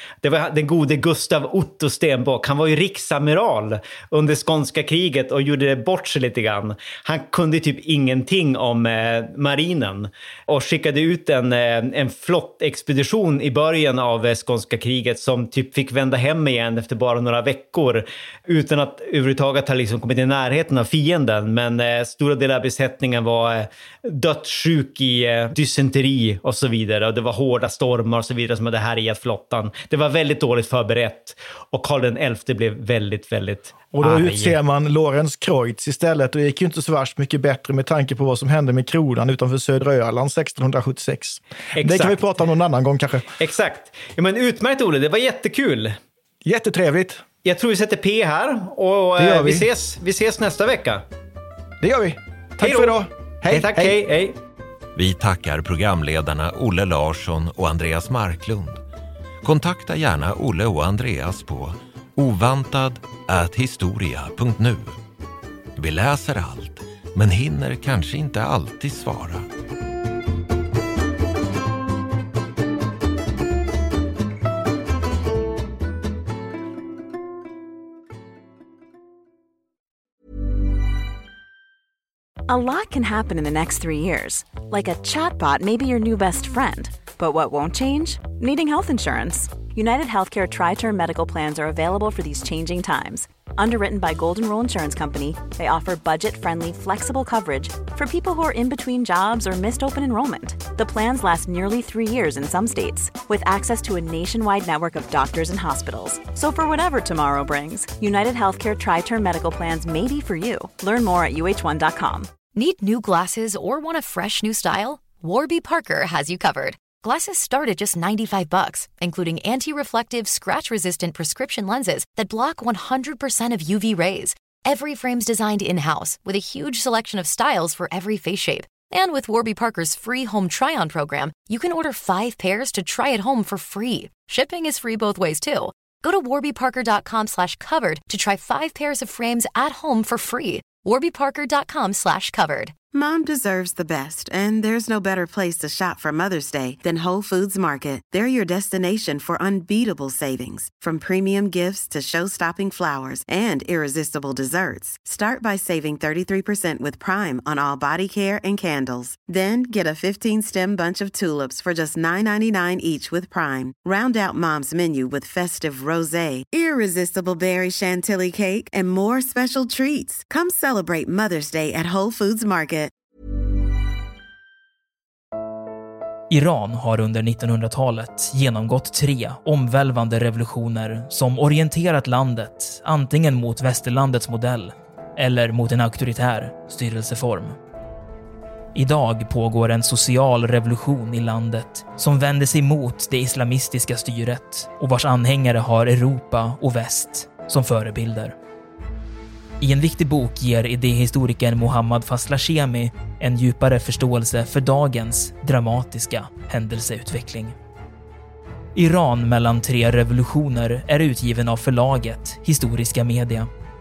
Det var den gode Gustav Otto Stenbock. Han var ju riksamiral under skånska kriget och gjorde bort sig lite grann. Han kunde typ ingenting om eh, marinen och skickade ut en, eh, en flottexpedition i början av eh, skånska kriget som typ fick vända hem igen efter bara några veckor utan att överhuvudtaget ha liksom kommit i närheten av fienden. Men eh, stora delar av besättningen var eh, dödssjuk i eh, dysenteri och så vidare och det var hårda stormar och så vidare som hade härjat flottan. Det var väldigt dåligt förberett och Karl XI blev väldigt, väldigt Och då arg. utser man Lorenz Kreutz istället. Och det gick ju inte så värst mycket bättre med tanke på vad som hände med kronan utanför södra Öland 1676. Det kan vi Exakt. prata om någon annan gång kanske. Exakt. Ja, men utmärkt Olle, det var jättekul. Jättetrevligt. Jag tror vi sätter P här och eh, vi. vi. ses, vi ses nästa vecka. Det gör vi. Tack Hej då. för idag. Hej, tack, hej, hej. Vi tackar programledarna Olle Larsson och Andreas Marklund. Kontakta gärna Olle och Andreas på ovantad@historia.nu. Vi läser allt, men hinner kanske inte alltid svara. A lot can happen in the next three years. Like a chatbot may be your new best friend. But what won't change? Needing health insurance. United Healthcare Tri Term Medical Plans are available for these changing times. Underwritten by Golden Rule Insurance Company, they offer budget friendly, flexible coverage for people who are in between jobs or missed open enrollment. The plans last nearly three years in some states, with access to a nationwide network of doctors and hospitals. So, for whatever tomorrow brings, United Healthcare Tri Term Medical Plans may be for you. Learn more at uh1.com. Need new glasses or want a fresh new style? Warby Parker has you covered. Glasses start at just 95 bucks, including anti-reflective, scratch-resistant prescription lenses that block 100% of UV rays. Every frame's designed in-house with a huge selection of styles for every face shape. And with Warby Parker's free home try-on program, you can order five pairs to try at home for free. Shipping is free both ways too. Go to warbyparker.com slash covered to try five pairs of frames at home for free. warbyparker.com slash covered. Mom deserves the best, and there's no better place to shop for Mother's Day than Whole Foods Market. They're your destination for unbeatable savings, from premium gifts to show-stopping flowers and irresistible desserts. Start by saving 33% with Prime on all body care and candles. Then get a 15-stem bunch of tulips for just $9.99 each with Prime. Round out Mom's menu with festive rosé, irresistible berry chantilly cake, and more special treats. Come celebrate Mother's Day at Whole Foods Market. Iran har under 1900-talet genomgått tre omvälvande revolutioner som orienterat landet antingen mot västerlandets modell eller mot en auktoritär styrelseform. Idag pågår en social revolution i landet som vänder sig mot det islamistiska styret och vars anhängare har Europa och väst som förebilder. I en viktig bok ger idéhistorikern Mohammad Faslashemi en djupare förståelse för dagens dramatiska händelseutveckling. Iran mellan tre revolutioner är utgiven av förlaget Historiska Media.